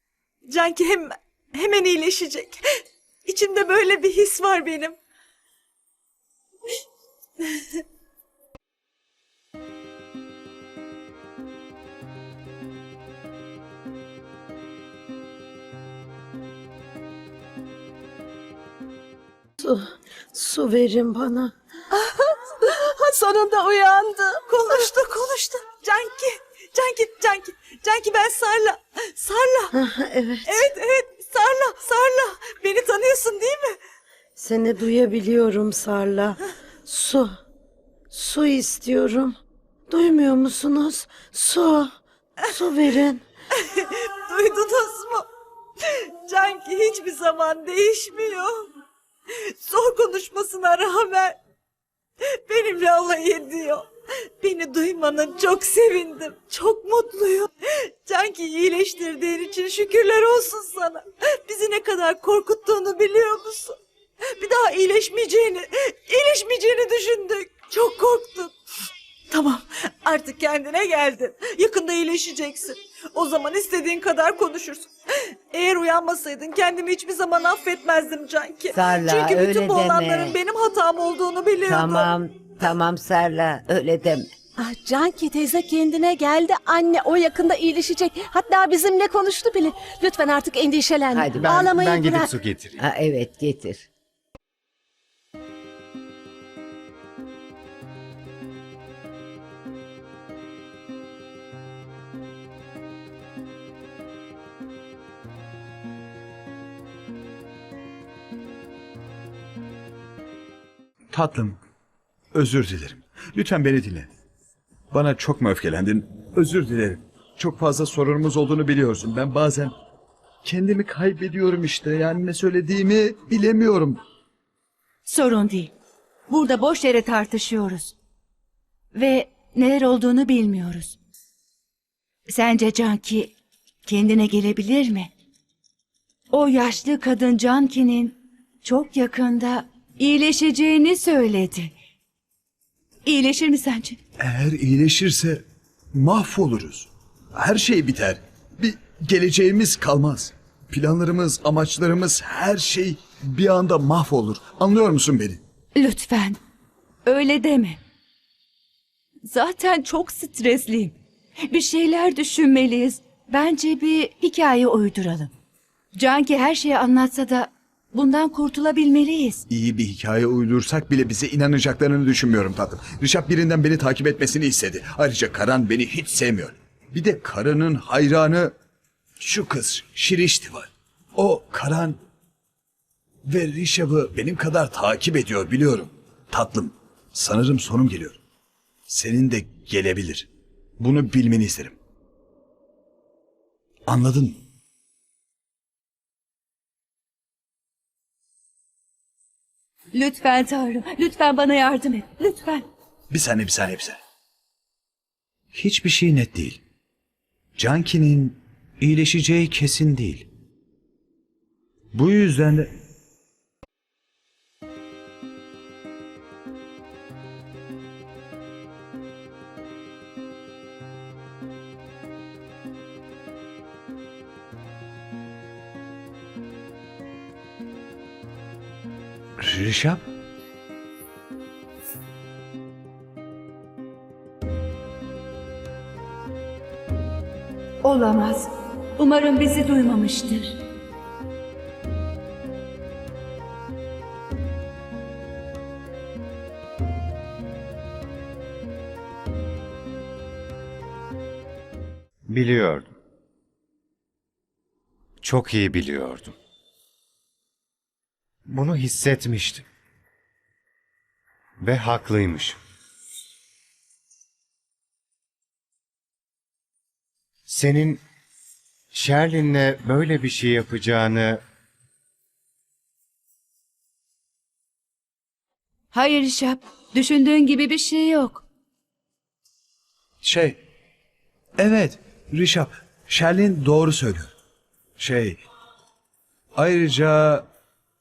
Canki hem, hemen iyileşecek. İçimde böyle bir his var benim. Su, su verin bana. Sonunda uyandı. Konuştu konuştu. Canki. Canki, Canki. Canki ben Sarla. Sarla. Evet, Evet evet Sarla. Sarla. Beni tanıyorsun değil mi? seni duyabiliyorum Sarla. Su, su istiyorum. Duymuyor musunuz? Su, su verin. Duydunuz mu? Canki hiçbir zaman değişmiyor. Zor konuşmasına rağmen benimle alay ediyor. Beni duymanın çok sevindim. Çok mutluyum. Canki iyileştirdiğin için şükürler olsun sana. Bizi ne kadar korkuttuğunu biliyor musun? Bir daha iyileşmeyeceğini, iyileşmeyeceğini düşündük. Çok korktuk. Tamam artık kendine geldin. Yakında iyileşeceksin. O zaman istediğin kadar konuşursun. Eğer uyanmasaydın kendimi hiçbir zaman affetmezdim Canki. Sarla, Çünkü bütün öyle bu deme. olanların benim hatam olduğunu biliyordum. Tamam, tamam Sarla öyle deme. Ah, Canki teyze kendine geldi. Anne o yakında iyileşecek. Hatta bizimle konuştu bile. Lütfen artık endişelenme. Hadi Ben, Ağlamayı ben gidip bırak. su getireyim. Ha, evet getir. Tatlım, özür dilerim. Lütfen beni dinle. Bana çok mu öfkelendin? Özür dilerim. Çok fazla sorunumuz olduğunu biliyorsun. Ben bazen kendimi kaybediyorum işte. Yani ne söylediğimi bilemiyorum. Sorun değil. Burada boş yere tartışıyoruz. Ve neler olduğunu bilmiyoruz. Sence Canki kendine gelebilir mi? O yaşlı kadın Canki'nin çok yakında iyileşeceğini söyledi. İyileşir mi sence? Eğer iyileşirse mahvoluruz. Her şey biter. Bir geleceğimiz kalmaz. Planlarımız, amaçlarımız, her şey bir anda mahvolur. Anlıyor musun beni? Lütfen. Öyle deme. Zaten çok stresliyim. Bir şeyler düşünmeliyiz. Bence bir hikaye uyduralım. Canki her şeyi anlatsa da bundan kurtulabilmeliyiz. İyi bir hikaye uydursak bile bize inanacaklarını düşünmüyorum tatlım. Rişap birinden beni takip etmesini istedi. Ayrıca Karan beni hiç sevmiyor. Bir de Karan'ın hayranı şu kız Şirişti var. O Karan ve Rişap'ı benim kadar takip ediyor biliyorum. Tatlım sanırım sonum geliyor. Senin de gelebilir. Bunu bilmeni isterim. Anladın mı? Lütfen Tanrım, lütfen bana yardım et. Lütfen. Bir saniye bir saniye bir saniye. Hiçbir şey net değil. Canki'nin iyileşeceği kesin değil. Bu yüzden de... Rişap? Olamaz. Umarım bizi duymamıştır. Biliyordum. Çok iyi biliyordum. Bunu hissetmiştim. Ve haklıymışım. Senin Sherlin'le böyle bir şey yapacağını Hayır Şap, düşündüğün gibi bir şey yok. Şey... Evet, Rişap. Sherlin doğru söylüyor. Şey... Ayrıca